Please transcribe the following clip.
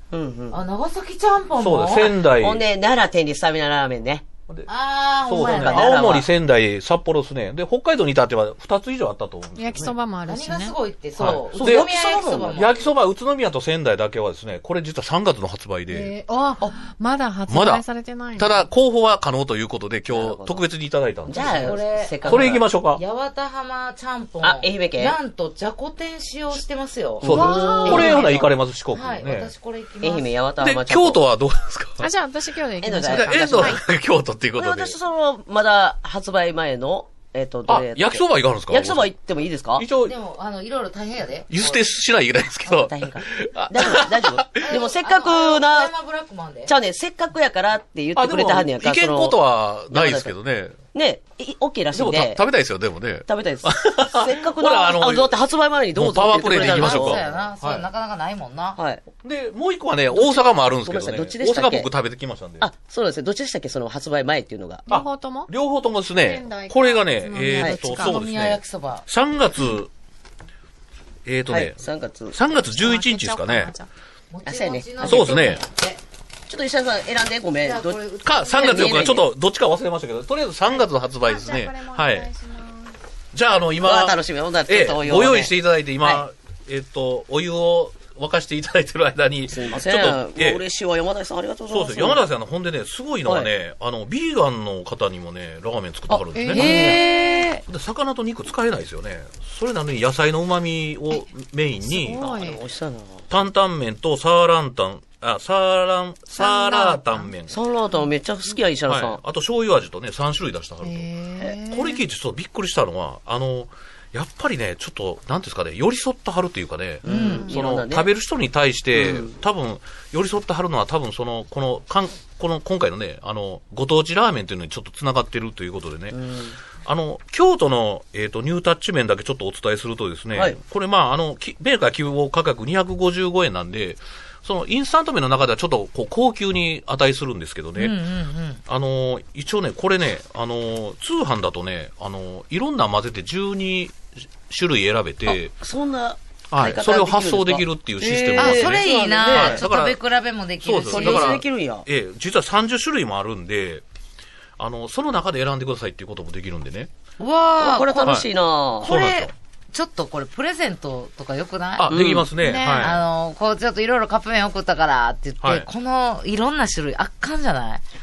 うんうん。あ、長崎ちゃんぽんそうもです。仙台。ほんで、奈良天理スタミナラーメンね。でああ、そうですね。ほんまやな青森、仙台、札幌ですね。で、北海道に至っては2つ以上あったと思うんですよね焼きそばもある何しねが。すごいって、はそ。宇都いうそう宮焼きそばも。焼きそば、宇都宮と仙台だけはですね、これ実は3月の発売で、えー、あまだ発まだ売されてないのた、だ、候補は可能ということなで、る今ほ日ど特別にいただいたんでじ。ゃあ、これせっかくこれ行きましょうか。八幡浜ちゃんぽん。あ愛媛県なんと、じゃこ天使用してますよ。そうわでーす。これ、ほな、行かれます、四国はい、ね。私これ行き愛ます。媛、八幡で浜、京都はどうですかあ、じゃあ私今日で行きましょえのうかだ。遠藤が京都っていうここれとで。私、その、まだ発売前の、えっと、どあれやっ、け焼きそば行かはるんですか焼きそば行ってもいいですか一応で、も、あの、いろいろ大変やで。湯捨てしないといけないんですけあど。大変かあ。大丈夫、大丈 夫。でもせっかくあのあの青な、山ブラックマンでち。ゃうね、せっかくやからって言ってくれてはんねやんかあら。でも行けんことはないですけどね。その。ね、い OK らしでいんもたで食。べたいですよ、でもね。食べたいです。 せっかくほらな、ああのの、だって発売前にどうぞって言ってくれたんもうパワープレイで行きましょうそうかやな。そうはいなかなかないもんな。はい。で、もう一個はね、大阪もあるんですけどごめんなさいね。どっち大でしたっけ阪僕食べてきましたんで。あ、そうなんですね。どっちでしたっけその発売前っていうのが。両方とも両方ともです仙ね台、かこれがね宇、都宮えーっと、どっちかそ宇う都です宮ね焼き。そば。 3月、えーっとはいね。、 3月。ちょ3月11日ですかね。もちあそうやねもちのそうですねっと石田さん選んで、ごめじゃあん。こどれ、うか、3月4見えな日、いちょっとどっちか忘れましたけど、とりあえず3月の発売ですね。はい。じゃあ、あの、今、わあ楽しみ。ほんならちょっえとおえ、湯をごね用意していただいて、は今、えっと、お湯を沸かしていただいてる間に、すいまちせょん。っもとう、ええ嬉しいわ。山田さん、ありがとうござそいうま。ですすよ。山田さん、あの、ほんでね、すごいのはね、あの、ビーガンの方にもね、ラーメン作ってはるんですね。えで魚と肉使えないですよね。それなのに野菜の旨味をメインにす、ごい美味しそうやな。担々麺とサーランタン、あ、サーラン、サーラータン麺。サラダめっちゃ好きや、石原さはいん。。あと醤油味とね、3種類出してはると。これ聞いてちょっとびっくりしたのは、あの、やっぱりね、ちょっと、なんていうんですかね、寄り添ってはるというかね、そいろんなの、ね食べる人に対して、うん多分、寄り添ってはるのは、多分、その、この、かん、この、今回のね、あの、ご当地ラーメンというのにちょっと繋がってるということでね、あの、京都の、えっ、と、ニュータッチ麺だけちょっとお伝えするとですね、はいこれ、まあ、あの、きメーカー希望価格255円なんで、その、インスタント麺の中ではちょっと、こう、高級に値するんですけどね、んうんうん。あのー一応ね、これね、あのー通販だとね、あのーいろんな混ぜて12種類選べて、そんな、は買いい、方それできをるんですか発送できるっていうシステムあな、んえでーそね。れいいはな。いちょっと食べ比べもできるし。そそううでだすからできるんや。ええ実は30種類もあるんで、あの、その中で選んでくださいっていうこともできるんでね。うわああ、ここれれ、楽しいなそうなんですよちょっとこれプレゼントとかよくないあ、うんできますね。ねはあの、こうちょっといろいろカップ麺送ったからって言って、はいこのいろんな種類、圧巻じゃない